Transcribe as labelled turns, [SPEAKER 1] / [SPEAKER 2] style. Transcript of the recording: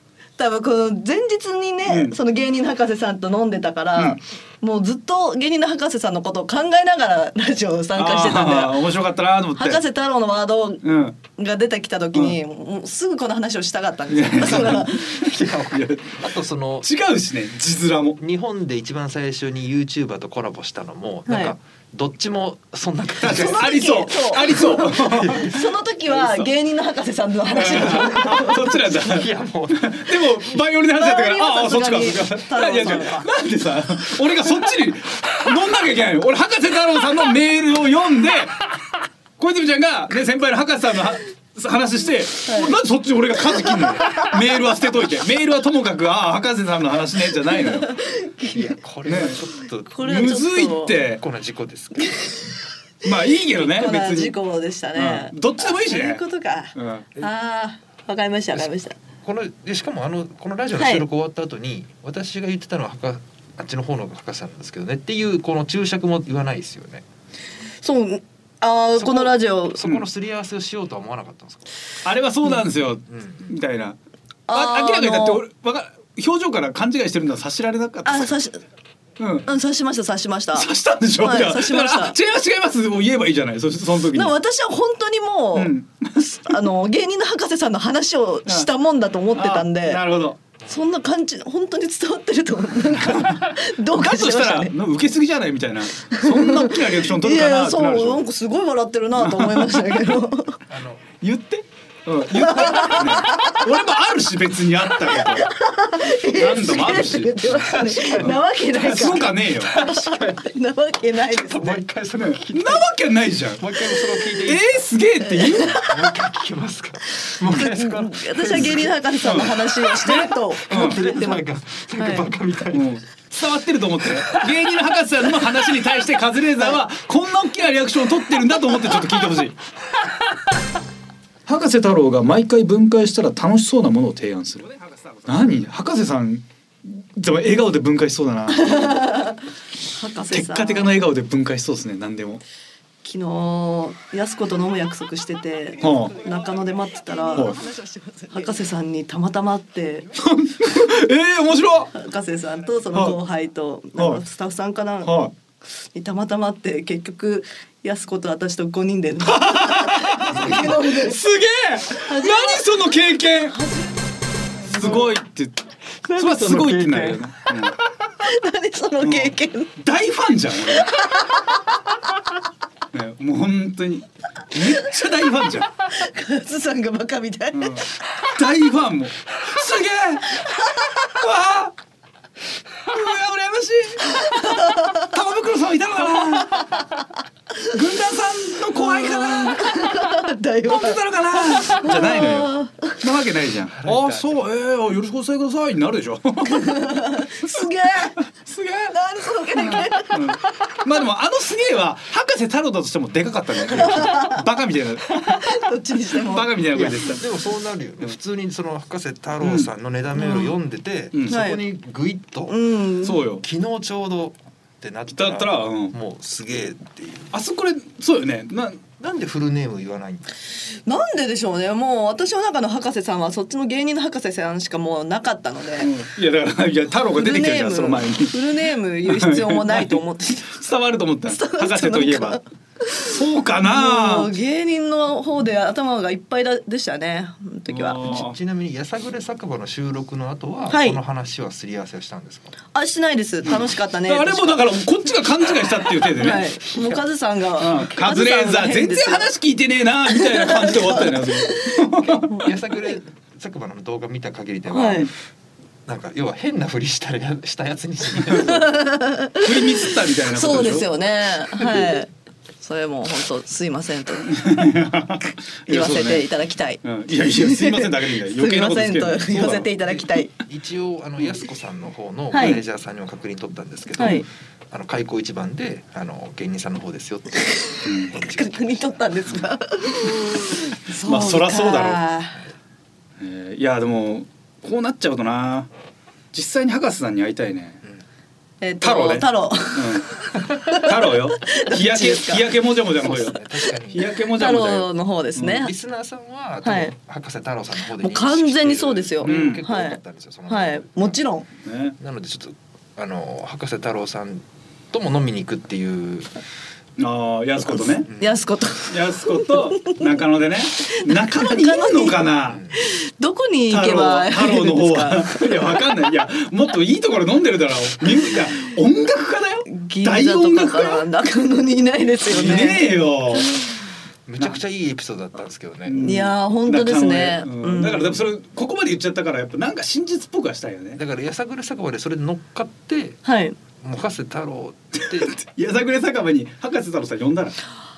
[SPEAKER 1] 多分この前日にね、
[SPEAKER 2] うん
[SPEAKER 1] その芸人の博士さんと飲んでたから、もうずっと芸人の博士さんのことを考えながらラジオ参加してたん
[SPEAKER 2] あー
[SPEAKER 1] で
[SPEAKER 2] 面白かったなと思って
[SPEAKER 1] 博士太郎のワード
[SPEAKER 2] うん
[SPEAKER 1] が出てきた時に、もうすぐこの話をしたかったんです
[SPEAKER 2] い
[SPEAKER 1] よ
[SPEAKER 2] や
[SPEAKER 1] だから
[SPEAKER 2] いや
[SPEAKER 3] あとその
[SPEAKER 2] 違うしね字面も
[SPEAKER 3] 日本で一番最初に YouTuber とコラボしたのも、
[SPEAKER 1] はい
[SPEAKER 3] なんかどっちもそんな感
[SPEAKER 2] 確
[SPEAKER 3] じ
[SPEAKER 2] か
[SPEAKER 3] が
[SPEAKER 2] に
[SPEAKER 1] その時
[SPEAKER 2] ありそう
[SPEAKER 1] そう
[SPEAKER 2] ありそう
[SPEAKER 1] その時は芸人の博士さんの話だ った
[SPEAKER 2] そっちなんだ
[SPEAKER 3] いやもう
[SPEAKER 2] でもバイオリンの話だったから
[SPEAKER 1] バイオリンは
[SPEAKER 2] ああそっちか
[SPEAKER 1] さす
[SPEAKER 2] そっち
[SPEAKER 1] がに太
[SPEAKER 2] かい
[SPEAKER 1] 郎さん
[SPEAKER 2] や違うなんでさ俺がそっちに飲んなきゃいけないの俺博士太郎さんのメールを読んで小泉ちゃんが、ね、先輩の博士さんのは話して、なんでそっちに俺が数切んのよメールは捨てといてメールはともかくああ博士さんの話ねじゃないのよ
[SPEAKER 3] いやこれはちょっと
[SPEAKER 1] これはちょっ
[SPEAKER 2] む
[SPEAKER 1] と
[SPEAKER 2] ずいって
[SPEAKER 3] 結構な事故ですけど
[SPEAKER 2] まあいいけどね
[SPEAKER 1] こんな
[SPEAKER 2] 別
[SPEAKER 1] 事
[SPEAKER 2] に
[SPEAKER 1] 故でしたね、
[SPEAKER 2] うんどっちでもいいしね
[SPEAKER 1] あそういうことか、
[SPEAKER 2] うん
[SPEAKER 1] ああーわかりましたわかりました
[SPEAKER 3] このでしかもあのこのラジオの収録終わった後に、私が言ってたのは博あっちの方の博士なんですけどねっていうこの注釈も言わないですよね
[SPEAKER 1] そうああ
[SPEAKER 3] そ
[SPEAKER 1] このラジオ
[SPEAKER 3] そこのすり合わせをしようとは思わなかったんですか、
[SPEAKER 2] あれはそうなんですよ、
[SPEAKER 3] うん
[SPEAKER 2] みたいな。
[SPEAKER 1] あー
[SPEAKER 2] あ明らかにだ
[SPEAKER 1] あ
[SPEAKER 2] って
[SPEAKER 1] の
[SPEAKER 2] 俺わか表情から勘違いしてるのは察しられなかった
[SPEAKER 1] あ
[SPEAKER 2] です
[SPEAKER 1] 刺し
[SPEAKER 2] か。うん。
[SPEAKER 1] うん刺しました刺しました
[SPEAKER 2] 察したんでしょ。
[SPEAKER 1] はい
[SPEAKER 2] じゃあ
[SPEAKER 1] 察しました
[SPEAKER 2] だからあ違います違いますもう言えばいいじゃない。そその時
[SPEAKER 1] で
[SPEAKER 2] に
[SPEAKER 1] も。私は本当にもう、
[SPEAKER 2] うん
[SPEAKER 1] あの芸人の博士さんの話をしたもんだと思ってたん
[SPEAKER 2] あ
[SPEAKER 1] で
[SPEAKER 2] なるほど。
[SPEAKER 1] そんな感じ本当に伝わってるとなんかど う
[SPEAKER 2] だと
[SPEAKER 1] かして
[SPEAKER 2] し
[SPEAKER 1] ましたた
[SPEAKER 2] ら
[SPEAKER 1] ね。
[SPEAKER 2] なんか受けすぎじゃないみたいな。そんな大きなリアクション
[SPEAKER 1] い
[SPEAKER 2] 取るか
[SPEAKER 1] やい
[SPEAKER 2] な
[SPEAKER 1] や
[SPEAKER 2] って
[SPEAKER 1] そう
[SPEAKER 2] なるでし
[SPEAKER 1] な
[SPEAKER 2] ょ
[SPEAKER 1] ん。かすごい笑ってるなと思いましたけど
[SPEAKER 3] あの
[SPEAKER 2] 言って。うん、言って、ね俺もあるし別にあったけど何度もあるし
[SPEAKER 1] 言ってましたねなわけない
[SPEAKER 2] す
[SPEAKER 1] か
[SPEAKER 2] ごかねえよ
[SPEAKER 1] なわけないですね
[SPEAKER 3] 毎回それを聞いて
[SPEAKER 2] なわけないじゃん
[SPEAKER 3] もう一回それを聞いていい
[SPEAKER 2] え
[SPEAKER 3] もう
[SPEAKER 2] ー、すげえって言う
[SPEAKER 3] 一回聞きますかもう一回そこの
[SPEAKER 1] 私は芸人博士さんの話をしてると思って言ってます
[SPEAKER 3] なんかなんかバカみたいな、
[SPEAKER 2] もう伝わってると思って芸人の博士さんの話に対してカズレーザーはこんな大きなリアクションを取ってるんだと思ってちょっと聞いてほしい博士太郎が毎回分解したら楽しそうなものを提案する何博士さんでも笑顔で分解しそうだな
[SPEAKER 1] 博
[SPEAKER 2] テ
[SPEAKER 1] 士
[SPEAKER 2] ッ
[SPEAKER 1] さん
[SPEAKER 2] カテカの笑顔で分解しそうですね何でも
[SPEAKER 1] 昨日安子と飲む約束してて
[SPEAKER 2] は
[SPEAKER 1] 中野で待ってたら
[SPEAKER 2] はい
[SPEAKER 1] 博士さんにたまたま会って
[SPEAKER 2] えー、面白
[SPEAKER 1] 博士さんとその後輩と
[SPEAKER 2] はい
[SPEAKER 1] なんかスタッフさんか
[SPEAKER 2] い
[SPEAKER 1] な
[SPEAKER 2] は
[SPEAKER 1] にたまたま会って結局安子と私と5人で酒飲んで
[SPEAKER 2] いすげえ何その経験すごいってそれはすごいってなるよね、うん
[SPEAKER 1] 何その経験
[SPEAKER 2] 大ファンじゃん 俺ねもう本当にめっちゃ大ファンじゃん、
[SPEAKER 1] カズさんがバカみたい
[SPEAKER 2] うん大ファンもうすげえうわあうら羨ましい玉袋さんいたのかな軍団さんの後輩かな
[SPEAKER 1] 大
[SPEAKER 2] 飛んでたのかなじゃないのよ
[SPEAKER 1] あー
[SPEAKER 2] なわけないじゃん。ああそうええー、よろしくお伝えくださいになるでしょ。
[SPEAKER 1] すげえ
[SPEAKER 2] すげえ。
[SPEAKER 1] なんでその経 験
[SPEAKER 2] まあでもあのすげえは博士太郎だとしてもでかかったね。バカみたいな
[SPEAKER 1] どっちにしても
[SPEAKER 2] バカみたいな声でした。
[SPEAKER 3] でもそうなるよね普通にその博士太郎さんの値段メールを読んでて、
[SPEAKER 2] うん
[SPEAKER 3] そこにグイッと、
[SPEAKER 1] うん
[SPEAKER 2] そうよ。
[SPEAKER 3] 昨日ちょうどってなったら
[SPEAKER 2] だったらうん
[SPEAKER 3] もうすげえっていう
[SPEAKER 2] あそこれそうよね。な
[SPEAKER 3] なんでフルネーム言わないんだ
[SPEAKER 1] なんででしょうねもう私の中の博士さんはそっちの芸人の博士さんしかもうなかったので、
[SPEAKER 2] いやだからいや太郎が出てきたじゃんその前に。
[SPEAKER 1] フルネーム言う必要もないと思 ってた
[SPEAKER 2] 伝わると思った。博士といえば。そうか
[SPEAKER 1] もう
[SPEAKER 2] な。
[SPEAKER 1] 芸人の方で頭がいっぱいだでしたねあの時
[SPEAKER 2] あー
[SPEAKER 1] は
[SPEAKER 3] ちちなみにやさぐれ酒場の収録の後は、
[SPEAKER 1] はい
[SPEAKER 3] この話はすり合わせをしたんです か
[SPEAKER 1] あしないです楽しかったね、
[SPEAKER 2] あれもだからこっちが勘違いしたっていう手でね。
[SPEAKER 1] はいもうカズさんが、
[SPEAKER 2] うんカズレーザー全然話聞いてねえなみたいな感じで終わったよね。
[SPEAKER 3] やさぐれ酒場の動画見た限りでは、
[SPEAKER 1] はい
[SPEAKER 3] なんか要は変なふりしたやしたやつにしてみたいな
[SPEAKER 2] 振りミスったみたいなことでしょ。
[SPEAKER 1] そうで すよねはいそれも本当すいませんと言わせていただきたい
[SPEAKER 2] うんいやいやすいませんだけで いいんだよ
[SPEAKER 1] す
[SPEAKER 2] 余計
[SPEAKER 1] い
[SPEAKER 2] なこ
[SPEAKER 1] ま
[SPEAKER 2] とです
[SPEAKER 1] せん
[SPEAKER 2] けど
[SPEAKER 1] と言わせていただきたい
[SPEAKER 3] 一応あのやす子さんの方のマ
[SPEAKER 1] はい
[SPEAKER 3] ネージャーさんにも確認取ったんですけど、
[SPEAKER 1] はい
[SPEAKER 3] あの開口一番であの芸人さんの方ですよって返事が
[SPEAKER 1] 確認取ったんですがうか
[SPEAKER 2] まあそらそうだえーいやでもこうなっちゃうとな実際に博士さんに会いたいね、
[SPEAKER 1] えっと
[SPEAKER 2] 太郎ね
[SPEAKER 1] 太郎
[SPEAKER 2] うん、太郎よ日焼け
[SPEAKER 1] ですか
[SPEAKER 2] 日焼けもじゃもじゃの方よ
[SPEAKER 3] 確か
[SPEAKER 2] 日
[SPEAKER 3] に
[SPEAKER 2] 焼けもじゃ
[SPEAKER 1] 太
[SPEAKER 2] もじゃよ
[SPEAKER 1] 郎の方ですね
[SPEAKER 3] リスナーさん
[SPEAKER 1] は
[SPEAKER 3] は、
[SPEAKER 1] い
[SPEAKER 3] 多分博士太郎さんの方で
[SPEAKER 1] もう完全にそうですよ
[SPEAKER 3] 認識
[SPEAKER 2] うん
[SPEAKER 3] してる結構多かったんですよ、その
[SPEAKER 1] はいもちろん
[SPEAKER 2] ね
[SPEAKER 3] なのでちょっとあの博士太郎さんとも飲みに行くっていう
[SPEAKER 2] ああやすことね
[SPEAKER 1] やすこと
[SPEAKER 2] やすこと中野でね中野にいるのかな
[SPEAKER 1] どこに行
[SPEAKER 2] 太
[SPEAKER 1] け
[SPEAKER 2] 郎
[SPEAKER 1] ば
[SPEAKER 2] 太
[SPEAKER 1] いい
[SPEAKER 2] 郎の
[SPEAKER 1] んで
[SPEAKER 2] 方
[SPEAKER 1] すか
[SPEAKER 2] はいやわかんないいやもっといいところ飲んでるだろうミュージいや音楽家だよ
[SPEAKER 1] 銀
[SPEAKER 2] 大
[SPEAKER 1] 座と
[SPEAKER 2] 音
[SPEAKER 1] か
[SPEAKER 2] 楽家
[SPEAKER 1] から中野にいないですよ
[SPEAKER 2] いね
[SPEAKER 1] ね
[SPEAKER 2] えよ
[SPEAKER 3] めちゃくちゃいいエピソードだったんですけどね、
[SPEAKER 1] いやー本当ですね
[SPEAKER 2] 中野
[SPEAKER 1] う
[SPEAKER 2] うんんだからでもそれここまで言っちゃったからやっぱなんか真実っぽくはしたいよね
[SPEAKER 3] だからやさぐれ酒場でそれに乗っかって
[SPEAKER 1] はい
[SPEAKER 3] もう博士太郎って
[SPEAKER 2] やさぐれ酒場に博士太郎さん呼んだ らね